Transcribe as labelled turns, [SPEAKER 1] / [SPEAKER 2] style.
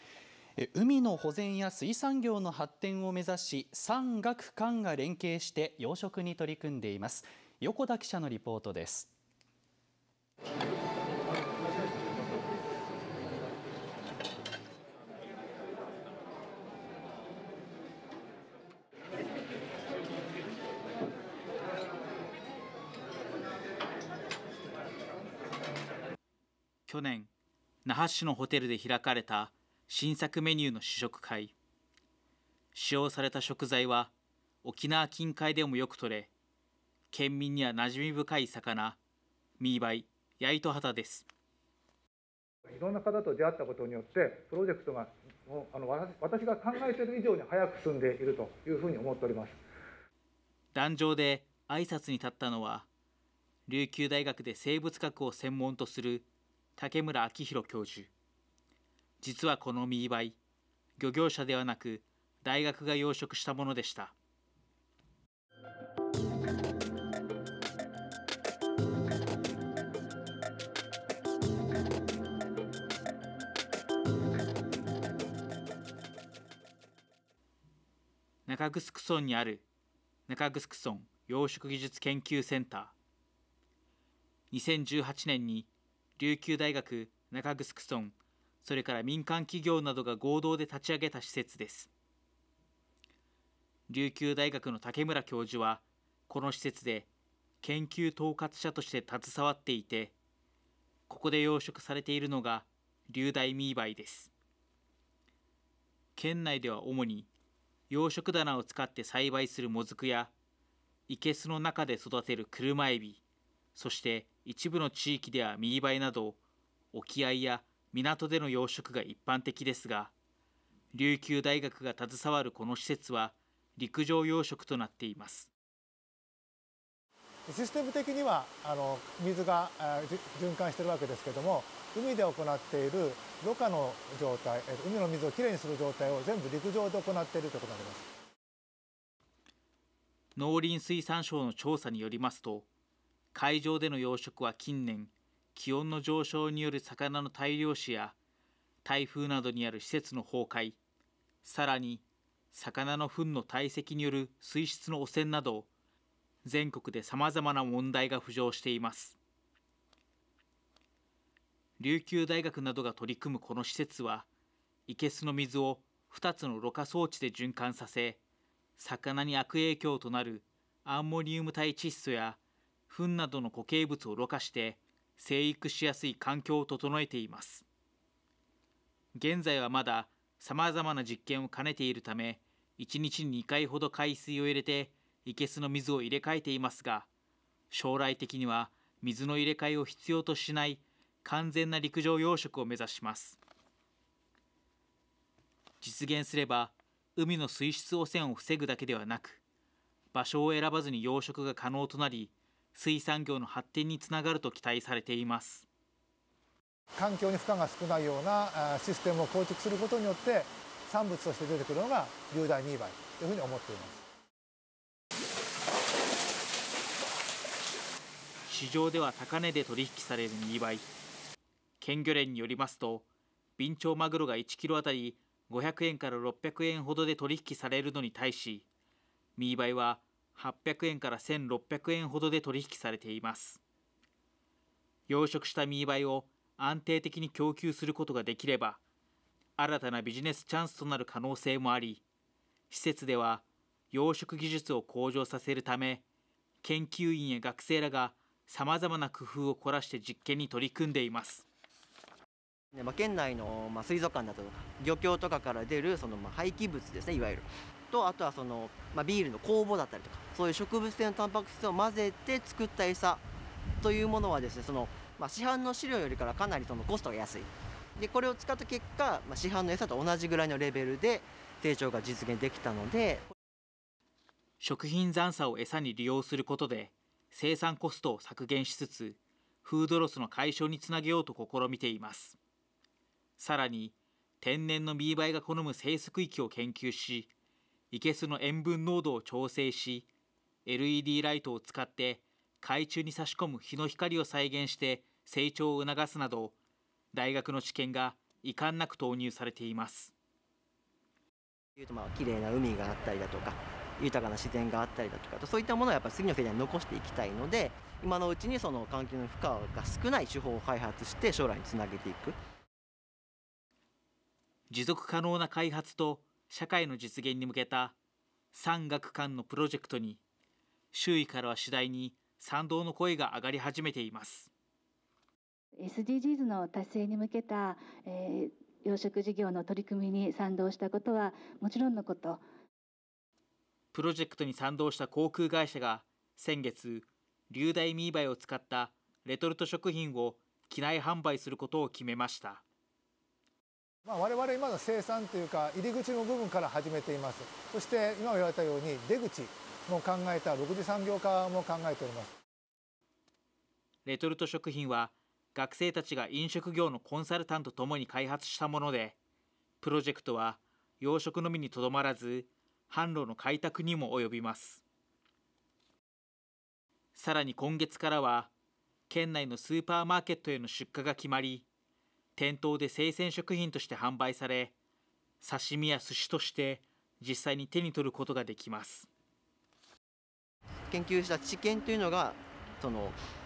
[SPEAKER 1] 海の保全や水産業の発展を目指し産学官が連携して養殖に取り組んでいます。横田記者のリポートです。
[SPEAKER 2] 去年那覇市のホテルで開かれた新作メニューの試食会。使用された食材は沖縄近海でもよく取れ県民には馴染み深い魚ミーバイヤイトハタです。
[SPEAKER 3] いろんな方と出会ったことによってプロジェクトがあの私が考えている以上に早く進んでいるというふうに思っております。
[SPEAKER 2] 壇上で挨拶に立ったのは琉球大学で生物学を専門とする竹村明弘教授。実はこのミーバイ漁業者ではなく大学が養殖したものでした。中城村にある中城村養殖技術研究センター。2018年に琉球大学中城村それから民間企業などが合同で立ち上げた施設です。琉球大学の竹村教授はこの施設で研究統括者として携わっていてここで養殖されているのが流大ミーバイです。県内では主に養殖棚を使って栽培するもずくやいけすの中で育てる車エビそして一部の地域ではミーバイなど沖合や港での養殖が一般的ですが琉球大学が携わるこの施設は陸上養殖となっています。
[SPEAKER 3] システム的にはあの水が循環しているわけですけれども海で行っているろ過の状態海の水をきれいにする状態を全部陸上で行っているということになります。
[SPEAKER 2] 農林水産省の調査によりますと海上での養殖は近年気温の上昇による魚の大量死や台風などにある施設の崩壊さらに魚の糞の堆積による水質の汚染など全国でさまざまな問題が浮上しています。琉球大学などが取り組むこの施設は生けすの水を2つのろ過装置で循環させ魚に悪影響となるアンモニウム体窒素や糞などの固形物をろ過して生育しやすい環境を整えています。現在はまださまざまな実験を兼ねているため1日に2回ほど海水を入れていけすの水を入れ替えていますが将来的には水の入れ替えを必要としない完全な陸上養殖を目指します。実現すれば海の水質汚染を防ぐだけではなく場所を選ばずに養殖が可能となり水産業の発展につながると期待されています。
[SPEAKER 3] 環境に負荷が少ないようなシステムを構築することによって産物として出てくるのが流大2倍というふうに思っています。
[SPEAKER 2] 市場では高値で取引される2倍県漁連によりますとビンチョウマグロが1キロあたり500円から600円ほどで取引されるのに対しミーバイは800円から1600円ほどで取引されています。養殖したミーバイを安定的に供給することができれば新たなビジネスチャンスとなる可能性もあり施設では養殖技術を向上させるため研究員や学生らがさまざまな工夫を凝らして実験に取り組んでいます、
[SPEAKER 4] 県内の、水族館だとか漁協とかから出るその、廃棄物ですねいわゆる。とあとはその、まあ、ビールの酵母だったりとかそういう植物性のタンパク質を混ぜて作った餌というものはですねその、まあ、市販の飼料よりからかなりそのコストが安い。でこれを使った結果、まあ、市販の餌と同じぐらいのレベルで成長が実現できたので。
[SPEAKER 2] 食品残差を餌に利用することで生産コストを削減しつつフードロスの解消につなげようと試みています。さらに天然のミーバイが好む生息域を研究しいけすの塩分濃度を調整し LED ライトを使って海中に差し込む日の光を再現して成長を促すなど大学の知見が遺憾なく投入されています。
[SPEAKER 4] いうとまあ綺麗な海があったりだとか豊かな自然があったりだとかそういったものをやっぱ次の世代に残していきたいので今のうちにその環境の負荷が少ない手法を開発して将来につなげていく。
[SPEAKER 2] 持続可能な開発と社会の実現に向けた産学官のプロジェクトに周囲からは次第に賛同の声が上がり始めています。
[SPEAKER 5] SDGs の達成に向けた、えー、養殖事業の取り組みに賛同したことはもちろんのこと。
[SPEAKER 2] プロジェクトに賛同した航空会社が先月流大ミーバイを使ったレトルト食品を機内販売することを決めました
[SPEAKER 3] まあ、我々今の生産というか入り口の部分から始めています。そして今言われたように出口も考えた6次産業化も考えております。
[SPEAKER 2] レトルト食品は学生たちが飲食業のコンサルタントともに開発したものでプロジェクトは養殖のみにとどまらず販路の開拓にも及びます。さらに今月からは県内のスーパーマーケットへの出荷が決まり店頭で生鮮食品として販売され刺身や寿司として実際に手に取ることができます。
[SPEAKER 4] 研究した知見というのがその